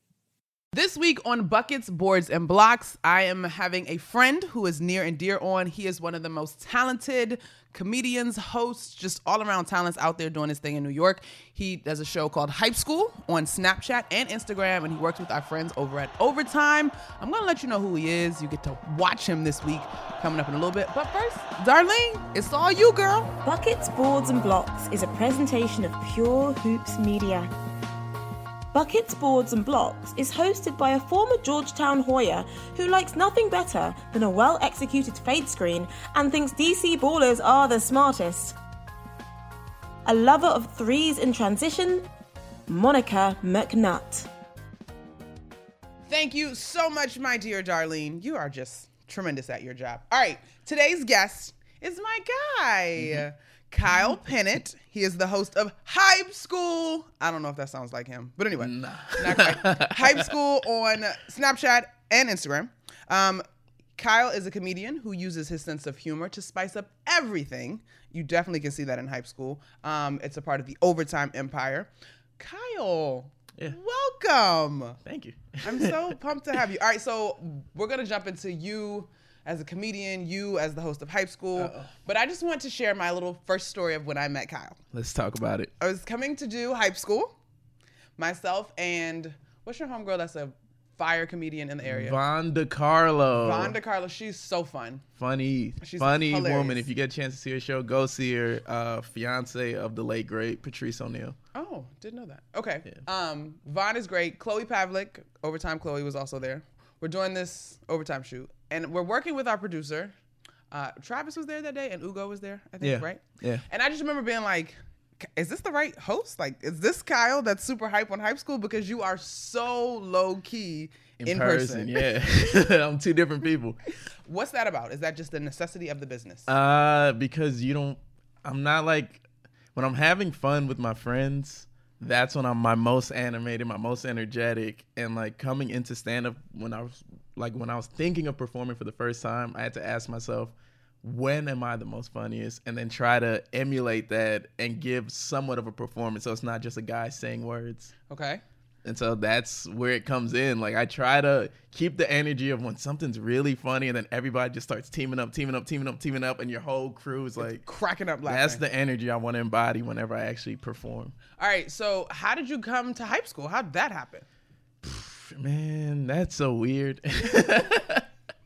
This week on Buckets, Boards, and Blocks, I am having a friend who is near and dear on. He is one of the most talented comedians, hosts, just all around talents out there doing his thing in New York. He does a show called Hype School on Snapchat and Instagram, and he works with our friends over at Overtime. I'm going to let you know who he is. You get to watch him this week coming up in a little bit. But first, Darlene, it's all you, girl. Buckets, Boards, and Blocks is a presentation of Pure Hoops Media. Buckets, Boards, and Blocks is hosted by a former Georgetown Hoya who likes nothing better than a well executed fade screen and thinks DC ballers are the smartest. A lover of threes in transition, Monica McNutt. Thank you so much, my dear Darlene. You are just tremendous at your job. All right, today's guest is my guy. Mm-hmm. Kyle Pennant. He is the host of Hype School. I don't know if that sounds like him, but anyway, not quite. Hype School on Snapchat and Instagram. Um, Kyle is a comedian who uses his sense of humor to spice up everything. You definitely can see that in Hype School. Um, it's a part of the Overtime Empire. Kyle, Yeah. welcome. Thank you. I'm so pumped to have you. All right, so we're gonna jump into you as a comedian, you as the host of Hype School. Uh-oh. But I just want to share my little first story of when I met Kyle. Let's talk about it. I was coming to do Hype School, myself and what's your homegirl that's a fire comedian in the area? Vonda Carlo. Vonda Carla. She's so fun. Funny, She's funny hilarious. woman. If you get a chance to see her show, go see her. Uh, fiance of the late great Patrice O'Neal. Oh, didn't know that. Okay. Um, Vaughn is great. Chloe Pavlik, Overtime Chloe was also there. We're doing this overtime shoot, and we're working with our producer. Uh, Travis was there that day, and Ugo was there. I think, Yeah. right? Yeah. And I just remember being like, "Is this the right host? Like, is this Kyle that's super hype on Hype School? Because you are so low key in, person. Yeah, I'm two different people. What's that about? Is that just the necessity of the business? Uh, because you don't. I'm not like when I'm having fun with my friends. That's when I'm my most animated, my most energetic, and like coming into stand up when I was like when I was thinking of performing for the first time, I had to ask myself, when am I the most funniest, and then try to emulate that and give somewhat of a performance, so it's not just a guy saying words. okay. And so that's where it comes in. Like I try to keep the energy of when something's really funny and then everybody just starts teaming up, teaming up, teaming up, teaming up, and your whole crew is like Cracking up laughing. that's the energy I want to embody whenever I actually perform. All right. So, how did you come to Hype School? How did that happen? Man, that's so weird.